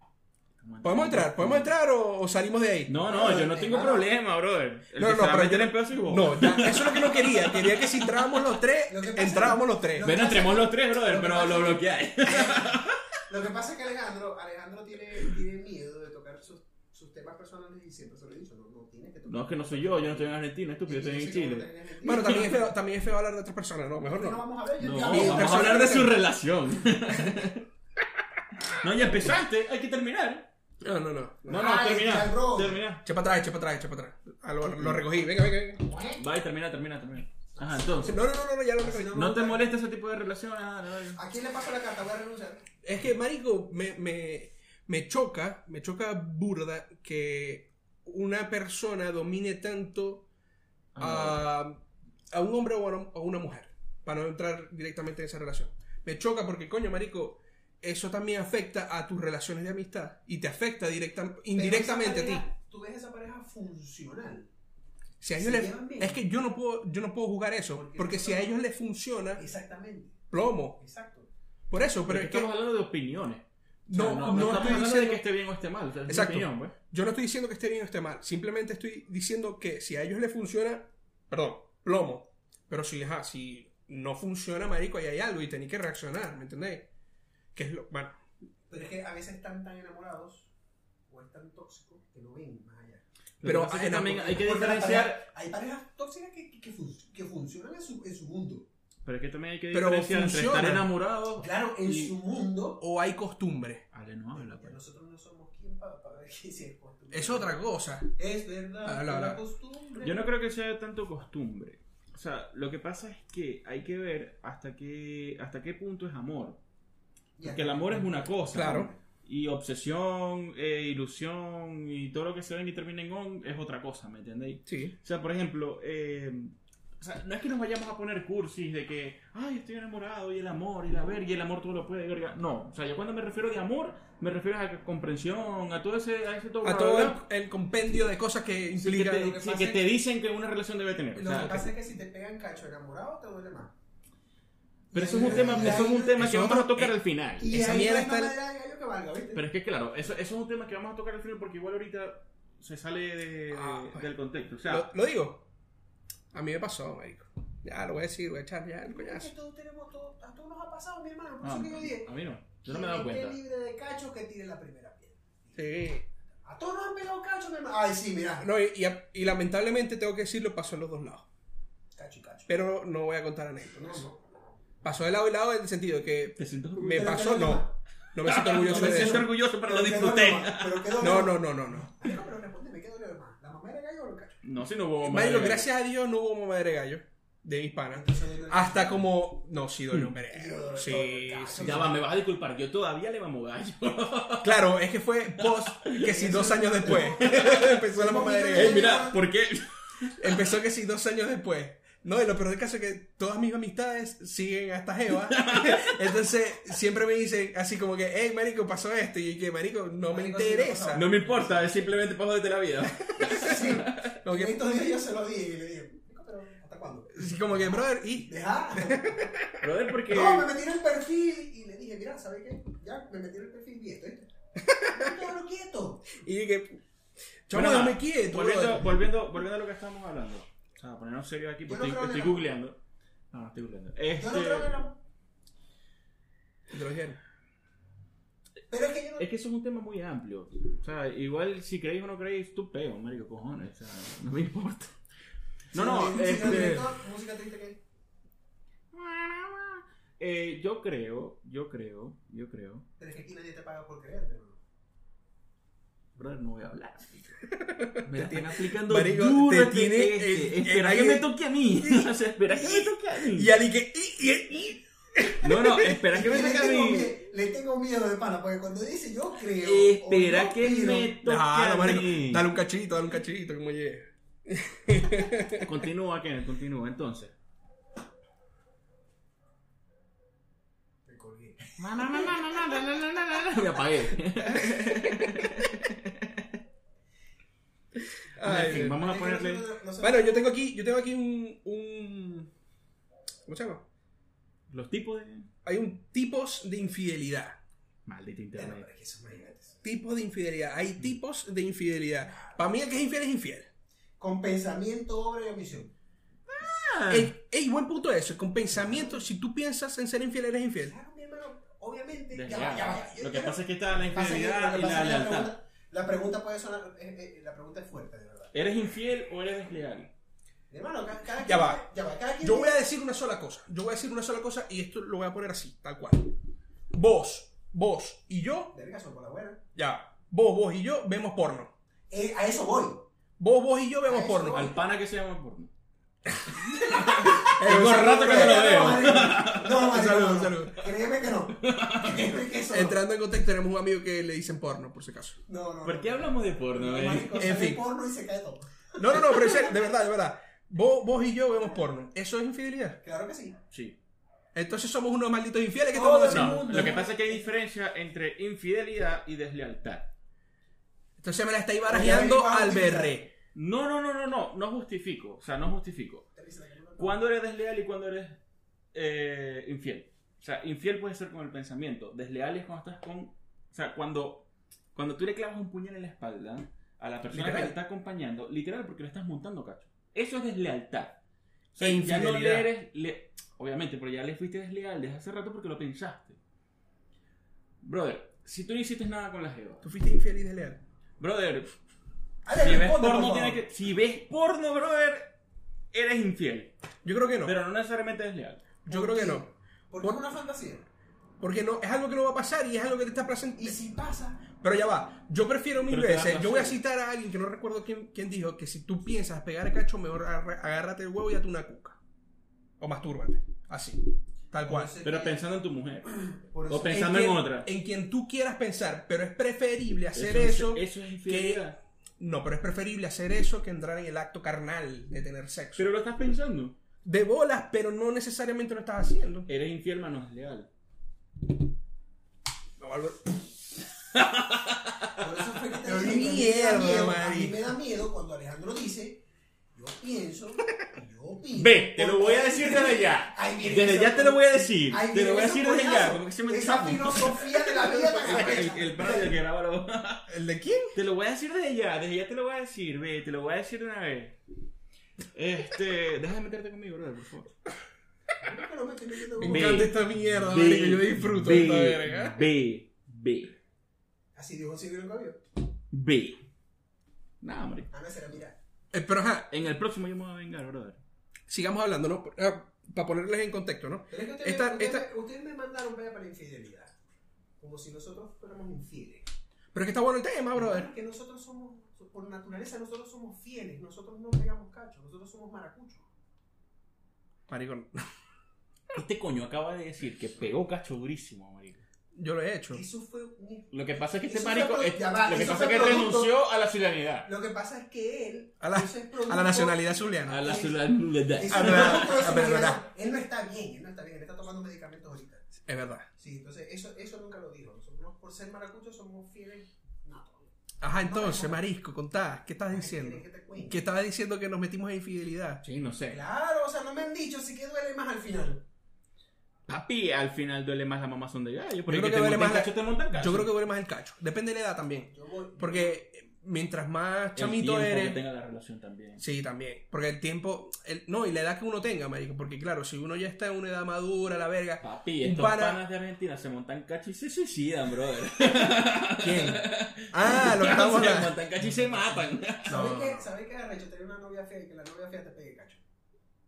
¿Podemos entrar? ¿Podemos entrar o, o salimos de ahí? No, no, yo no tengo Ah. problema, brother. El No, que se no, va a pero meter yo- en pedo soy vos. No, ya, eso es lo que no quería. Quería que si entrábamos los tres, Lo que pasa- entrábamos los tres. lo que- Ven, entremos los tres, Lo brother, que pero pasa- lo bloqueáis. Lo que pasa es que Alejandro, Alejandro tiene, tiene miedo de tocar sus, sus temas personales y siempre se lo he dicho, no, no tiene que tocar. No, es que no soy yo, yo no estoy en Argentina, Y estúpido, estoy en entonces, ¿cómo Chile. te vienes aquí? Bueno, también es, feo, también es feo hablar de otras personas, ¿no? Mejor no. no. vamos a hablar, yo No, ya- mí, vamos a personalmente- hablar de su relación. No, ya empezaste, hay que terminar. No, no, no. No, no, Ay, termina. cabrón. Termina. Echa para atrás, echa para atrás, echa para atrás. Ah, lo, lo recogí. Venga, venga, venga. ¿Eh? Vale, termina, termina, termina. Ajá, entonces. No, no, no, no, ya lo recogí. No te molesta ese tipo de relación, Ah, nada, nada. Ah, ¿A quién le paso la carta? Voy a renunciar. Es que, marico, me, me, me choca, me choca burda que una persona domine tanto Ah, Ah. a, a un hombre o a una- a una mujer, para no entrar directamente en esa relación. Me choca porque, coño, marico, eso también afecta a tus relaciones de amistad y te afecta directa, indirectamente a Pero esa ti. pareja- Tú ves esa pareja funcional. Si a se ellos les- llevan bien. es que yo no puedo, yo no puedo jugar eso, Porque porque no- si a ellos les funciona, Exactamente. plomo. Exacto. Por eso, pero Pero es que estamos hablando de opiniones. O sea, no, no, estamos estoy hablando de diciendo que esté bien o esté mal. o sea, es mi Exacto. opinión, pues. Yo no estoy diciendo que esté bien o esté mal. Simplemente estoy diciendo que si a ellos les funciona, perdón, plomo. Pero si, ajá, si no funciona, marico, ahí hay algo y tenéis que reaccionar, ¿me entendéis? Que es lo. Bueno, Pero es que a veces están tan enamorados o es tan tóxico que no ven más allá. Pero Pero en- también hay que Porque las diferenciar. parejas- hay parejas tóxicas que, que, que fun- que funcionan en su, en su mundo. Pero es que también hay que Pero diferenciar entre funciona. estar enamorado. Claro, en Y- Oh, su mundo. o hay costumbre. Ale, no habla, pues. Nosotros no somos quien para, ver qué si es costumbre. Es otra cosa. Es verdad, Habla, es una habla. costumbre. Yo no creo que sea tanto costumbre. O sea, lo que pasa es que hay que ver hasta qué, hasta qué punto es amor. Ya. Que el amor es una cosa. Claro. ¿no? Y obsesión, e ilusión y todo lo que se ven y termina en on es otra cosa, ¿me entendéis? Sí. O sea, por ejemplo, eh, o sea, no es que nos vayamos a poner cursis de que, ay, estoy enamorado y el amor y la verga y el amor todo lo puede, verga. No, o sea, yo cuando me refiero de amor, me refiero a comprensión, a todo ese, a ese todo. A todo el, el compendio de cosas que Sí, que implica. te, lo que sí, pasa que es- te dicen que una relación debe tener. Lo o sea, que pasa que- es que si te pegan cacho enamorado, te duele más. pero Y eso es un ahí- tema, y eso es ahí- un tema que eso vamos a otro- tocar eh, al final. Y Esa ahí mierda no hay está- manera de gallo que valga, ¿viste? Pero es que claro, eso, eso es un tema que vamos a tocar al final porque igual ahorita se sale de- Ah, de- bueno. del contexto. O sea, ¿Lo, lo digo? A mí me pasó, marico. Ya, lo voy a decir, voy a echar ya el Es que coñazo. todos tenemos, todo, a todos nos ha pasado, mi hermano. Por ah, eso que yo dije. a mí no, yo no me he dado quien esté cuenta. libre de cacho que tire la primera piedra. Sí. A todos nos han pegado cacho, mi hermano. Ay, sí, mira. No, y, y a- y lamentablemente tengo que decirlo, pasó en los dos lados. Cacho y cacho. Pero no voy a contar No, anécdotas. no. Pasó de lado y lado en el sentido de que Te siento me orgulloso. Pero pasó, qué no. broma. No me siento orgulloso Me de siento eso. orgulloso, pero lo qué disfruté. duele más, Pero qué duele No, más. no, no, no, no. Pero, pero respóndeme, ¿qué duele más? ¿La mamá era gallo o el cacho? No, si no hubo más. Marico, gracias a Dios no hubo mamadre de gallo de mis panas. Entonces, duele más. Hasta como. No, sí dolió un verero. Mm. Sí, sí. Ya va, me vas a disculpar, yo todavía le vamos gallo. Claro, es que fue post que si dos años después. Empezó la mamadera de Ey, gallo. mira, ¿por qué? Empezó que sí, dos años después. No, y lo peor del caso es que todas mis amistades siguen hasta Jeva. Entonces, siempre me dicen así como que, hey, marico, pasó esto. Y yo que, marico, no me Marico, sí, interesa. No me importa, es simplemente paso de la vida. Sí. Como que, Estos días yo se lo dije y le dije, "Marico, pero ¿hasta cuándo? así como que, brother, y... Deja. Brother, porque. No, me metí en el perfil y le dije, mira, ¿sabes qué? Ya, me metí en el perfil quieto, ¿eh? No, quedaron quieto. Y yo que, chamo, Bueno, nada, dame quieto, Volviendo, brother. volviendo, volviendo a lo que estábamos hablando. O sea, ponernos serio aquí, porque Yo no estoy, creo en estoy el amor. googleando. No, no estoy googleando. Yo no creo que Este, no. Te lo dijeron. Pero es que yo no. es que eso es un tema muy amplio. O sea, igual si creéis o no creéis, tú peo, marico, cojones. O sea, no me importa. No, no, Música este. triste, Música triste que. eh, yo creo, yo creo, yo creo. Pero es que aquí nadie te paga por creerte, hermano. Brother, no voy a hablar. Me la están aplicando Marico, duro te este- tiene este. el- espera el- que me toque a mí. O sea, espera que me toque a mí. Y Ali que, y, y, y. No, no, espera que me le, toque a tengo mí. miedo, le tengo miedo de pana, porque cuando dice yo creo. o Espera yo que creo", me toque Claro, a marico, mí. dale un cachito, dale un cachito, como llegue. Continúa, Kenneth, continúa. Entonces. Me colgué. Me apagué. Ay, En fin, Dios. vamos a ponerle. Bueno, yo tengo aquí, yo tengo aquí un, un- ¿Cómo se llama? Los tipos de. Hay un tipos de infidelidad. Maldito Bueno, pero internet. es que eso, imagínate eso. Tipos de infidelidad. Hay tipos de infidelidad. Para mí el que es infiel es infiel. Con pensamiento, obra y omisión. Ah. Ey, ey, buen punto eso. Con pensamiento, si tú piensas en ser infiel, eres infiel. Claro, mi hermano, obviamente. Desde ya va, ya va. ya. Lo que Ya- pasa es que está la pasa que- infidelidad lo y que pasa la es que la lealtad. pregunta- La pregunta puede sonar. eh, eh, La pregunta es fuerte, de verdad. ¿Eres infiel o eres desleal? Mi hermano, ca- cada, quien. Ya va. Ya va. Cada quien Yo voy a tiene- decir una sola cosa. Yo voy a decir una sola cosa y esto lo voy a poner así, tal cual. Vos, vos y yo, Verga, son por la buena. ya. Vos, vos y yo vemos porno. Eh, a eso voy. Vos, vos y yo vemos Eso. porno. Al pana que se llama porno. Tengo rato que no lo veo. No, no, Un no, saludo, no, un no. saludo. Créeme que no. Créeme que eso. no. Entrando en contexto, tenemos un amigo que le dicen porno, por si acaso. No, no. no. ¿Por qué hablamos de porno? eh? Marico, En en fin. fin. porno y se cae todo. No, no, no, pero en serio, de verdad, de verdad. Vos, vos y yo vemos porno. Eso es infidelidad. Claro que sí. Sí. Entonces somos unos malditos infieles que Todo estamos el haciendo. No, mundo. lo que pasa es que hay diferencia entre infidelidad y deslealtad. Entonces me la estáis barajeando Ya al averiguamos, berre. No, no, no, no, no, no justifico. O sea, no justifico. Te dice la película. ¿Cuándo eres desleal y cuándo eres eh, infiel? O sea, infiel puede ser con el pensamiento. Desleal es cuando estás con. O sea, cuando, cuando tú le clavas un puñal en la espalda a la persona que Literal. te está acompañando, literal, porque le estás montando cacho. Eso es deslealtad. O sea, E ya no le infidelidad. eres. le- obviamente, pero ya le fuiste desleal desde hace rato porque lo pensaste. Brother, si tú no hiciste nada con la Jeva. Tú fuiste infiel y desleal. Brother, Ale, si ves responde, por porno, favor. tiene que- si ves porno, brother, eres infiel. Yo creo que no. Pero no necesariamente desleal. Yo creo que no. Porque es una fantasía. Porque no, es algo que no va a pasar y es algo que te está presente. Y si pasa, Pero ya va. Yo prefiero mil Pero te da veces. Yo voy a razón. citar a alguien que no recuerdo quién, quién dijo que si tú piensas pegar cacho, mejor agarra- agárrate el huevo y hazte una cuca. O mastúrbate. Así. Tal cual. Por eso Pero que- pensando en tu mujer. por eso o que- pensando- en quien, otra. En quien tú quieras pensar, pero es preferible hacer es- eso. eso es infidelidad. No, pero es preferible hacer eso que entrar en el acto carnal de tener sexo. Pero lo estás pensando. de bolas, pero no necesariamente lo estás haciendo. Eres infiel, mano, es leal. por eso fue que te Pero dije que a mí me da mierda, miedo, A mí marico. me da miedo cuando Alejandro dice, yo pienso, y yo opino. Ve, te lo voy a decir desde ya. Desde ya te lo voy a decir. Ay, Te mira, lo voy a ese decir desde ya. coñazo. Como que se me Esa filosofía de la vida tan El, el arrecha. pana que graba los- ¿El de quién? Te lo voy a decir desde ya. Desde ya te lo voy a decir. Ve, te lo voy a decir de una vez. Este. Deja de meterte conmigo, brother, por favor. Pero me estoy metiendo Me con- Ve, encanta esta mierda, ve, marico, yo disfruto ve, esta verga. Ve, ve, Así dijo Silvio en el Ah, cabello. ve. Nah, hombre. Ana será, mira. Eh, pero ajá, En el próximo yo me voy a vengar, brother. sigamos hablando, ¿no? para ponerles en contexto, ¿no? Pero es que ustedes, Esta- ustedes- esta- ustedes me mandaron vaya para la infidelidad. Como si nosotros fuéramos infieles. Pero es que está bueno el tema, Ah, brother. Porque nosotros somos, por naturaleza, nosotros somos fieles. Nosotros no pegamos cacho. Nosotros somos maracuchos. Marico, Este coño acaba de decir que pegó cacho durísimo, marico. yo lo he hecho. Eso fue un... Lo que pasa es que este Eso fue marico. pro- es- ya va, lo que eso pasa es fue que producto- renunció a la ciudadanía. Lo que pasa es que él... A la, eso es producto- a la nacionalidad A zuliana. la ciudadanía. eso a es la- producto de a su ver, generación. verdad. Él no está bien, él no está bien. Él está tomando medicamentos ahorita. Es verdad. Sí, entonces eso, eso nunca lo dijo. Nosotros por ser maracuchos somos fieles. No. Ajá, entonces, marisco, contá, ¿qué estás diciendo? ¿Quieres que te cuente? Que estabas diciendo que nos metimos en infidelidad. Sí, no sé. Claro, o sea, no me han dicho, sí que duele más al final. Papi, al final duele más la mamazón de gallo. Porque creo que que te duele montan más la- cacho, te montan cacho. Yo creo que duele más el cacho. Depende de la edad también. Yo voy- Porque eh, mientras más El chamito tiempo eres. que tenga la relación también. Sí, también. Porque el tiempo. el- no, y la edad que uno tenga, marico. Porque claro, si uno ya está en una edad madura, la verga. Papi, Un estos pana- panas de Argentina se montan cacho y se suicidan, brother. ¿Quién? Ah, lo que estamos se hablando. montan cacho y se matan. ¿Sabes No. qué? ¿Sabes qué arrecho? Tener una novia fea y que la novia fea te pegue cacho.